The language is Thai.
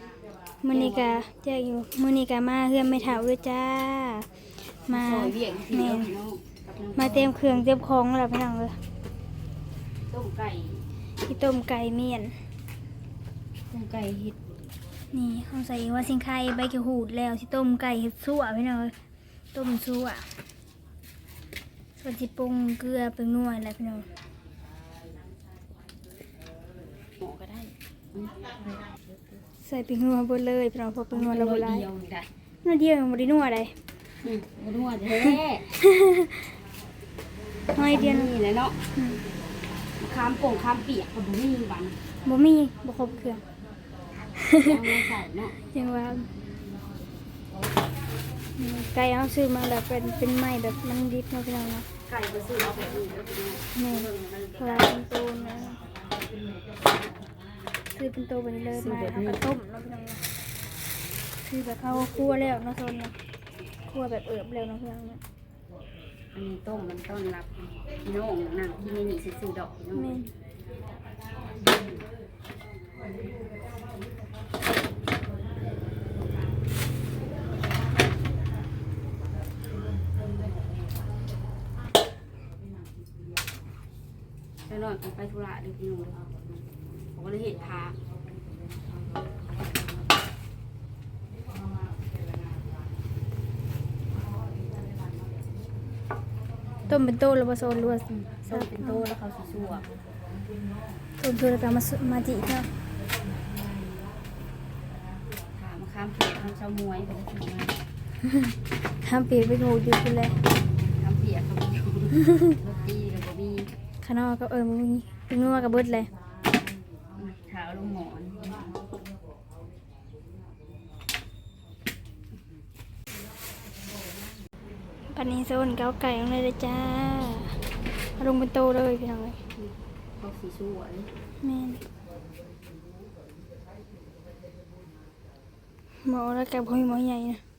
มื้อนี้กะแจ้งอยู่มื้อนี้กะมาเฮือนไม่เท่าด้วยจ้า มาซอยเวียงพี่แม่น้องนพี่น้องกับน้ำมาเตรียมเครื่องเตรียมของแล้วพี่น้องเลยต้มไก่ที่ต้มไก่เมียนต้มไก่เห็ดนี่เขาใส่ว่าสิงไข่ใบกระหูดแล้วที่ต้มไก่เฮ็ดซั่วพี่น้องเอ้ยต้มซั่วส่วนที่ปรุงเกลือเป็นนัวอะไรพี่น้อง หมอก็ได้อืม ใส่เป็นนัวบนเลยพี่น้องเพอเป็นนัวเราโบราณเดียวนี่ได้นัวเดียวยังบ่ได้นัวอะไรอืมบ่นัวแท้น้อยเดียวนี่แหละเนาะอืมมะขามโป่งขามเปียกกับบุ้มีบันบ่มีบ่ครบเครื่องเอามาใส่เนาะยังว่าอืมไก่เอาซื้อมาแบบเป็นเป็นไม้แบบมันดิบเนาะพี่น้องเนาะไก่ก็ซื้อเอาแบบนี้แล้วพี่น้องแม่เบิ่งมันปลาเป็นโตนะ ซื้อเป็นโตแบบนี้เลยมาเอากระต้มเนาะพี่น้องเนาะคือแบบเขาคั่วแล้วเนาะโซนเนาะคั่วแบบเอิบแล้วเนาะพี่น้องเนาะอันนี้ต้มมันต้อนรับพี่น้องนั่งที่นี่นี่ซื้อๆดอกพี่น้องแม่นแล้วนอนกันไปธุระเด้อพี่น้องเด้อผม ก็เลยเห็ดพาต้มเป็นโตแล้วบ่โซนรัวส้มเป็นโตแล้วเขาสิซั่วต้มตัวแล้วก็มาสุมาจิเนาะถามข้ามเปียกข้ามเช้ามวยไปแล้วถึงมาห้ามเปียกไปโหอยู่พุ่นเลยข้ามเปียกข้ามเปียกรถตีแล้วก็มีข้างนอกก็เออบ่มีเป็นนัวกับเบิดเลยเท้า ลงหมอนปันนี้โซนเกาไก่ลงเลยเลยจ้าเอาลงเป็นโตเลยพี่น้องเอ้ยเขาสีสวยแม่นหมอแล้วกับพ่อหมอใหญ่นะ